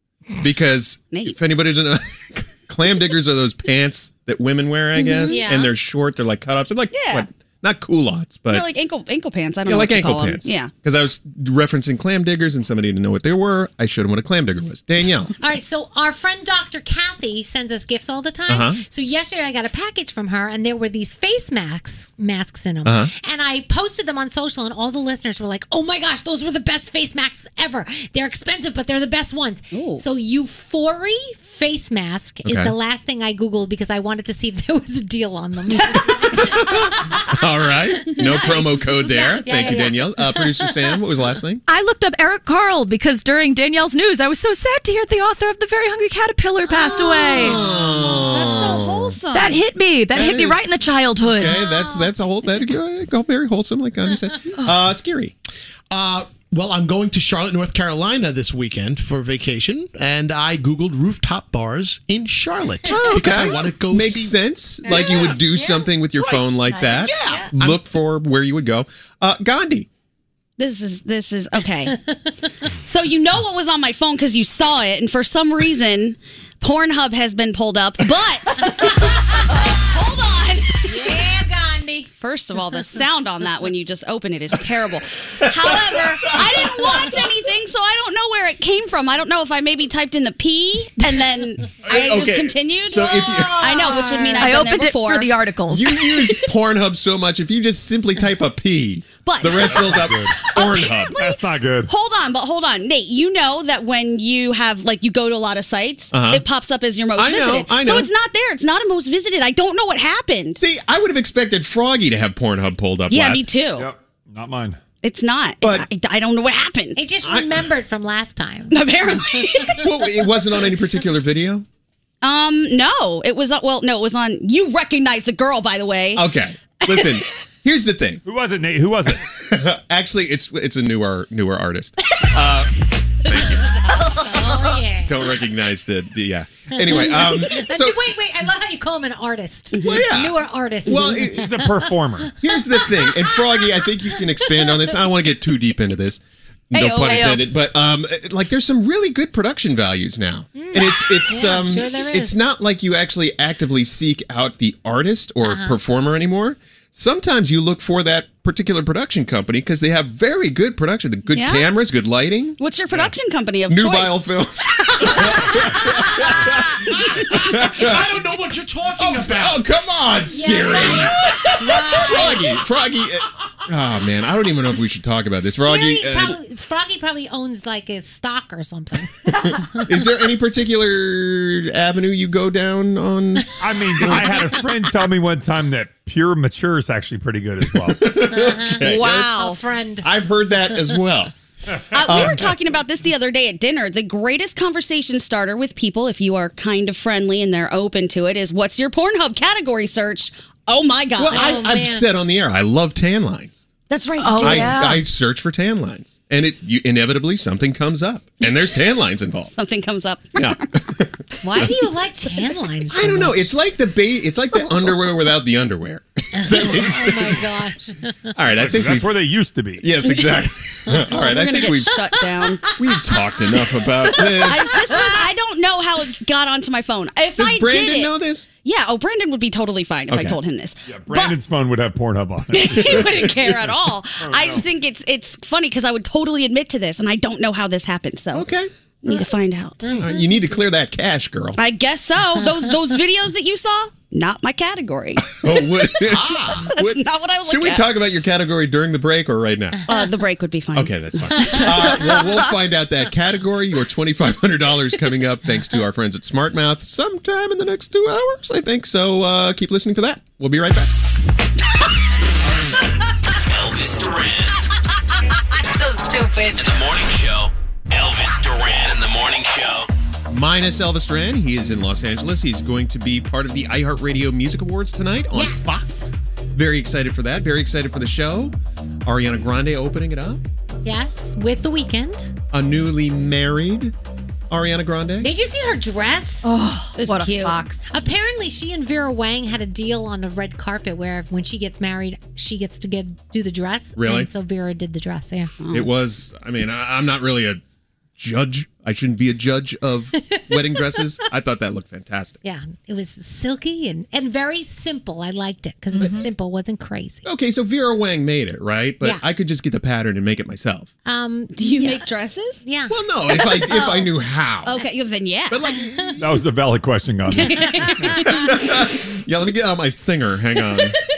because if anybody doesn't know, clam diggers are those pants that women wear, I Mm-hmm. Mhm. guess. Yeah. And they're short, they're like cutoffs. They're like, Yeah. what- not culottes, but. They're like ankle ankle pants. I don't yeah, know like what to ankle call 'em. pants. Yeah. Because I was referencing clam diggers and somebody didn't know what they were. I showed them what a clam digger was. Danielle. All right, so our friend Dr. Kathy sends us gifts all the time. Uh-huh. So yesterday I got a package from her, and there were these face masks masks in them, Uh-huh. and I posted them on social, and all the listeners were like, "Oh my gosh, those were the best face masks ever! They're expensive, but they're the best ones." So Euphoria face mask is Okay. the last thing I googled because I wanted to see if there was a deal on them. All right. No promo code there. Yeah, yeah, Thank you, yeah. Danielle. Uh, Producer Sam, what was the last thing? I looked up Eric Carl because during Danielle's news, I was so sad to hear the author of The Very Hungry Caterpillar Oh. passed away. That's so wholesome. That hit me. That, Um, That hit me is- right in the childhood. Okay, that's that's all that all very wholesome, like I said. Uh, scary. Uh, well, I'm going to Charlotte, North Carolina this weekend for vacation, and I Googled rooftop bars in Charlotte Oh, because I okay. want to go. Makes see- sense. Like you would do something with your phone like that. Yeah. Look for where you would go. Uh, Gandhi. This is this is okay. so you know what was on my phone because you saw it, and for some reason, Pornhub has been pulled up. But hold on. Yeah, Gandhi. First of all, the sound on that when you just open it is terrible. However, I didn't watch anything, so I don't know where it came from. I don't know if I maybe typed in the P and then I Okay, just continued. so if you- I know, which would mean I've I been there opened it before. for the articles. You use Pornhub so much. If you just simply type a P, But- the rest fills up. Pornhub. That's not good. Hold on, but hold on, Nate. You know that when you have like you go to a lot of sites, Uh-huh. it pops up as your most I know, visited. I know. So it's not there. It's not a most visited. I don't know what happened. See, I would have expected Froggy to have Pornhub pulled up. yeah, last. me too. Yep, not mine. It's not. I, I don't know what happened. It just remembered from last time. Apparently. well, it wasn't on any particular video. Um, no, it was well, no, it was on. You recognize the girl, by the way. Okay, listen. Here's the thing. Who was it, Nate? Who was it? Actually, it's it's a newer newer artist. Uh, oh yeah. don't recognize the, the yeah. Anyway, um, so wait, wait. I love how you call him an artist. Well, yeah. Newer artist. Well, it- He's a performer. Here's the thing, and Froggy, I think you can expand on this. I don't want to get too deep into this. No Ayo, pun ayo. intended, but um, it- like there's some really good production values now, and it's it's Mm. Yeah, I'm um, sure there it's is. not like you actually actively seek out the artist or Uh-huh. performer anymore. Sometimes you look for that particular production company because they have very good production, the good Yeah. cameras, good lighting. What's your production company of Nubile choice? film. I don't know what you're talking about. Oh, come on, Scary. Froggy. Froggy. uh, Oh, man. I don't even know if we should talk about this. Froggy, Scary uh, probably, Froggy probably owns like a stock or something. is there any particular avenue you go down on? I mean, I had a friend tell me one time that pure mature is actually pretty good as well. Wow. friend. I've heard that as well. Uh, we Um, were talking about this the other day at dinner. The greatest conversation starter with people, if you are kind of friendly and they're open to it, is what's your Pornhub category search? Oh Oh, my God. Well, I, I've said on the air, I love tan lines. That's right. Oh, I, I search for tan lines, and it you, inevitably something comes up, and there's tan lines involved. Something comes up. Yeah, Why do you like tan lines? I don't know. It's like the ba- It's like the Oh. underwear without the underwear. oh my gosh. All right, I think That's we've- where they used to be. Yes, exactly. All right, We're I gonna think get we've shut down. we've talked enough about I, this. this was, I don't know how it got onto my phone. If Does I Brandon did it, know this? Yeah. Oh, Brandon would be totally fine if I Okay. told him this. Brandon's phone would have Pornhub on it. he wouldn't care at all. Oh, I no. just think it's it's funny because I would totally admit to this, and I don't know how this happened. So okay, need to find out. All right, you need to clear that cash, girl. I guess so. Those those videos that you saw, not my category. Oh, would, That's not what I look should we at. talk about your category during the break or right now? Uh, the break would be fine. Okay, that's fine. Uh, well, we'll find out that category. Your twenty five hundred dollars coming up, thanks to our friends at SmartMouth. Sometime in the next two hours, I think. So uh, keep listening for that. We'll be right back. Elvis Duran. so stupid. In the morning show. Elvis Duran in the morning show. Minus Elvis Duran, he is in Los Angeles. He's going to be part of the iHeartRadio Music Awards tonight on Fox. Very excited for that. Very excited for the show. Ariana Grande opening it up. Yes, with the weekend. A newly married Ariana Grande. Did you see her dress? Oh, It's what a cute. fox. Apparently, she and Vera Wang had a deal on the red carpet where when she gets married, she gets to get do the dress. Really? And so Vera did the dress. Yeah. It was. I mean, I, I'm not really a judge. I shouldn't be a judge of wedding dresses. I thought that looked fantastic. Yeah, it was silky and, and very simple. I liked it because it Mm-hmm. was simple, wasn't crazy. Okay, so Vera Wang made it, right? But Yeah. I could just get the pattern and make it myself. Um, Do you make dresses? Oh. Yeah. Well, no, if I if Oh. I knew how. Okay, then yeah. But like, That was a valid question, God. Yeah, let me get out my singer. Hang on.